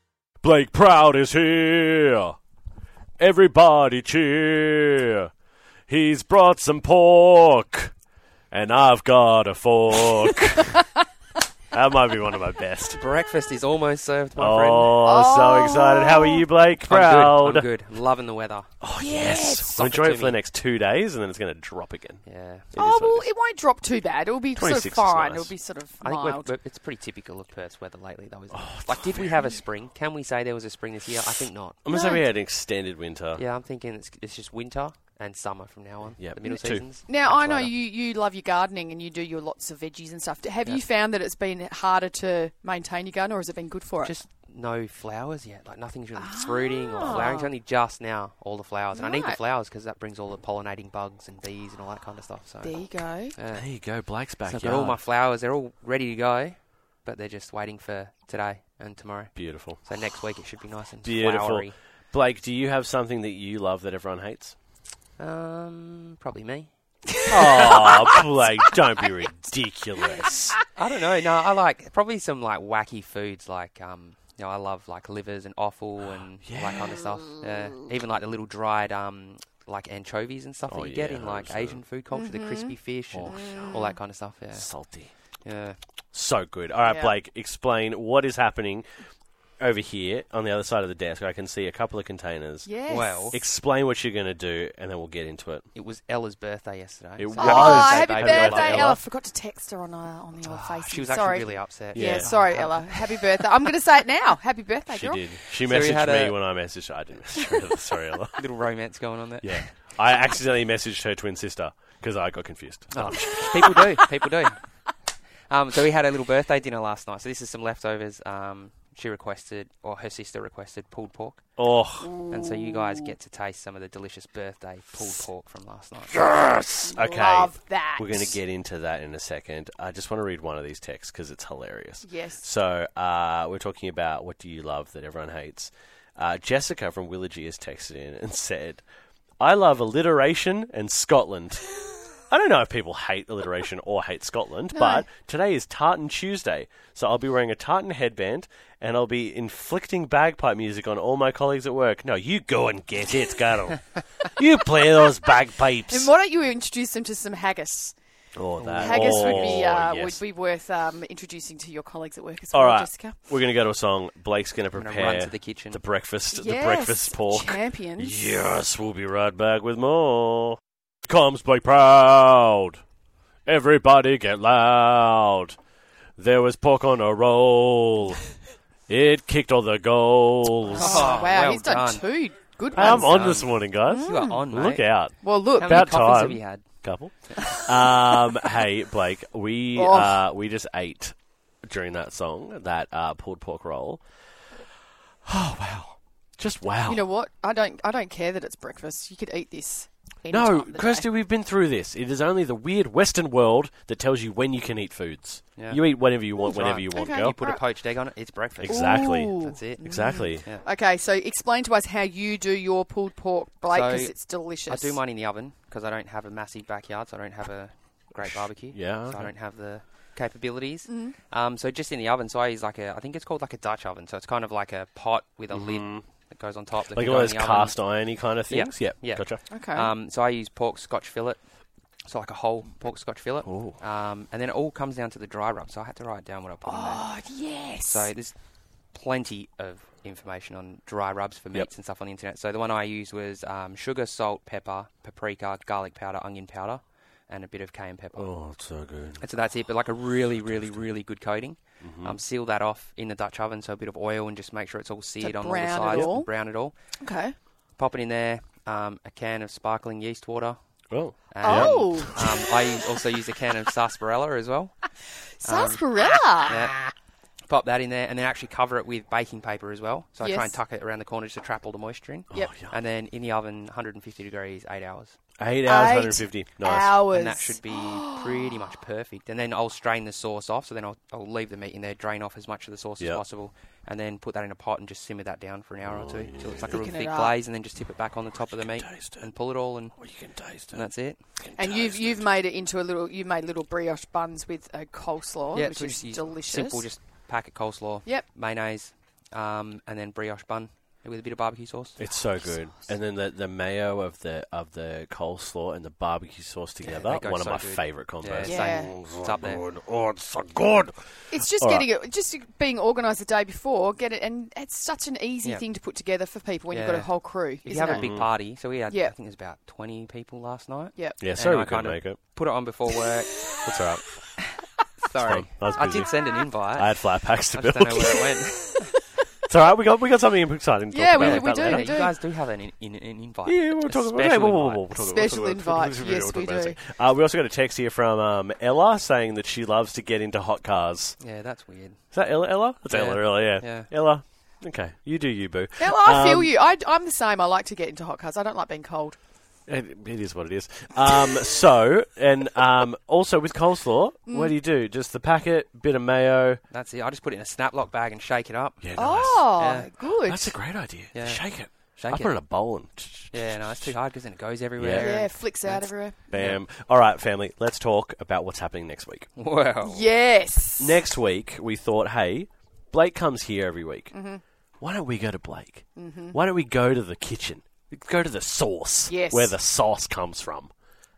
Blake Proud is here. Everybody cheer. He's brought some pork. And I've got a fork. that might be one of my best. Breakfast is almost served, my friend. Oh, so Oh. excited. How are you, Blake? I'm Proud. good. I'm good. I'm loving the weather. Oh, yes. Yes. I'll enjoy Offer it to for the me. next two days, and then it's going to drop again. Yeah. It Oh, is what it well, is. it won't drop too bad. It'll be sort 26 of is fine. nice. It'll be sort of I think we're, mild. we're- it's pretty typical of Perth's weather lately, though, Oh, isn't it? like, did we have a spring? Can we say there was a spring this year? I think not. I'm going to say we No. had an extended winter. Yeah, I'm thinking it's, it's just winter and summer from now on. Yeah, the middle me too. seasons. Now Much I know later. you, you love your gardening and you do your lots of veggies and stuff. Have Yeah. you found that it's been harder to maintain your garden, or has it been good for it? Just no flowers yet. Like nothing's really fruiting or Ah. flowering. It's only just now all the flowers, and I need the Right. flowers because that brings all the pollinating bugs and bees and all that kind of stuff. So there you go. yeah. There you go, Blake's So I've backyard. got all my flowers. They're all ready to go, but they're just waiting for today and tomorrow. Beautiful. So next week it should be nice and Beautiful. flowery. Blake, do you have something that you love that everyone hates? Um, probably me. Oh, Blake, don't be ridiculous. I don't know. No, I like probably some like wacky foods like um, you know, I love like livers and offal and all that kind of stuff. Yeah, even like the little dried um, like anchovies and stuff Oh, that you get yeah, in like 100%. Asian food culture, the crispy Mm-hmm. fish and all that kind of stuff. Yeah, Salty. yeah. So good. All right, Yeah. Blake, explain what is happening over here on the other side of the desk. I can see a couple of containers. Yes. Well, Explain what you're going to do, and then we'll get into it. It was Ella's birthday yesterday. It so- was. Oh, Happy happy, birthday, birthday, Ella. Ella. I forgot to text her on uh, on Oh, the old Facebook. Ah, She was actually sorry. really upset. yeah. Yeah. sorry, Ella. Happy birthday. I'm going to say it now. Happy birthday, She girl. did. She So we messaged had me a- when I messaged her. I didn't message her. Sorry, Ella. Little romance going on there. Yeah. I accidentally messaged her twin sister because I got confused. Oh, people do. People do. Um, so we had a little birthday dinner last night. So this is some leftovers. Um, she requested, or her sister requested, pulled pork. Oh, And so you guys get to taste some of the delicious birthday pulled pork from last night. okay. Love that. We're going to get into that in a second. I just want to read one of these texts because it's hilarious. Yes. So uh, we're talking about what do you love that everyone hates. Uh, Jessica from Willogy has texted in and said, "I love alliteration and Scotland." I don't know if people hate alliteration or hate Scotland, but today is Tartan Tuesday, so I'll be wearing a tartan headband and I'll be inflicting bagpipe music on all my colleagues at work. No, you go and get it, girl. you play those bagpipes. And why don't you introduce them to some haggis? Oh, that. Haggis oh, would be uh, yes. would be worth um, introducing to your colleagues at work as well, All right, Jessica. we're going to go to a song. Blake's going to gonna prepare run to the kitchen. the breakfast, Yes, the breakfast pork. champions. Yes, we'll be right back with more. Comes Blake Proud. Everybody get loud. There was pork on a roll. It kicked all the goals. Oh, wow, Oh, well he's done, done. two good ones. I'm Um, on this morning, guys. You are on, mate. Look out. well, look, How About many coffees time. have you had? couple. um, hey, Blake, we Oh. uh, we just ate during that song that uh, pulled pork roll. Oh wow, just wow. you know what? I don't I don't care that it's breakfast. You could eat this. any time no, of the day. Kirsty, we've been through this. It is only the weird Western world that tells you when you can eat foods. Yeah. You eat whenever you want, That's right. Mm. whenever you want, Okay. girl. You Put a poached egg on it. It's breakfast. exactly, Ooh. That's it. exactly. Yeah. Okay, so explain to us how you do your pulled pork, Blake, So, because it's delicious. I do mine in the oven because I don't have a massive backyard, so I don't have a great barbecue. Yeah, So okay. I don't have the capabilities. Um, so just in the oven. So I use like a, I think it's called like a Dutch oven. So it's kind of like a pot with a lid that goes on top. Mm-hmm. That Like can all go in those the oven. cast irony kind of Yeah, things. Yeah, yeah. gotcha. Okay. Um, so I use pork scotch fillet. So like a whole pork scotch fillet. Ooh. Um, and then it all comes down to the dry rub. So I had to write down what I put in there. oh yes. So there's plenty of information on dry rubs for meats Yep. and stuff on the internet. So the one I used was um, sugar, salt, pepper, paprika, garlic powder, onion powder, and a bit of cayenne pepper. Oh, it's so good. And so that's it, but like a really, really, really good coating. Mm-hmm. Um, seal that off in the Dutch oven, so a bit of oil and just make sure it's all seared on all the brown it sides, all? and brown it all. okay. Pop it in there, um, a can of sparkling yeast water. Oh, And, Oh. Um, I use- also use a can of sarsaparilla as well. Sarsaparilla. Yeah. Pop that in there, and then actually cover it with baking paper as well. So I Yes. try and tuck it around the corner just to trap all the moisture in. Yep. Oh, yeah. And then in the oven, 150 degrees, eight hours, Eight hours, Eight 150. Nice. Hours. and that should be pretty much perfect. And then I'll strain the sauce off. So then I'll, I'll leave the meat in there, drain off as much of the sauce Yep. Oh, as possible, and then put that in a pot and just simmer that down for an hour or two till it's like a real Thicken it thick up. glaze, and then just tip it back on the top of the meat taste it. and pull it all, and, Well, you can taste eh? it. and that's it. And you've you've made it into a little. You made little brioche buns with a coleslaw, yeah, which so is just use delicious. Simple, just packet coleslaw, Yep. mayonnaise, um, and then brioche bun with a bit of barbecue sauce. It's so good. And then the, the mayo of the of the coleslaw and the barbecue sauce together, they go one of so my good. favorite combos. Yeah. same. It's up there. Oh, it's so good. It's just All right. getting it, just being organised the day before. Get it, and it's such an easy Yeah. thing to put together for people when you've got Yeah. a whole crew. If you isn't have a it? big party, so we had Yeah. I think there's about 20 people last night. Yep. Yeah, sorry I we couldn't kinda- make it. Put it on before work. That's all right. Sorry, I was I busy. did send an invite. I had flat packs to I build. just don't know where it went. it's all right. We got we got something exciting. To Yeah, talk we- about we later. do, we you do. guys do have an, in, in, an invite. Yeah, we'll A talk about special hey, whoa, whoa, invite. whoa, we'll talk about- Special we'll talk about- invite. we'll talk Yes, about- we'll talk we about it. Uh, we also got a text here from um, Ella saying that she loves to get into hot cars. Yeah, that's weird. Is that Ella? Ella? That's Yeah. Ella, Ella, yeah. Yeah. Ella. Okay, you do you, boo. Now, I feel Um, you. I, I'm the same. I like to get into hot cars. I don't like being cold. It, it is what it is. Um, so, and um, also with coleslaw, Mm. what do you do? Just the packet, bit of mayo. That's it. I just put it in a snaplock bag and shake it up. Yeah, nice. Oh, Yeah. good. That's a great idea. Yeah. Shake it. Shake I it. put it in a bowl and Yeah, no, it's too hard because then it goes Yeah. everywhere. yeah, and- flicks out everywhere. bam. All right, family, let's talk about what's happening next week. Wow. Yes. Next week, we thought, hey, Blake comes here every week. Why don't we go to Blake? Why don't we go to the kitchen? Go to the sauce, Yes. where the sauce comes from.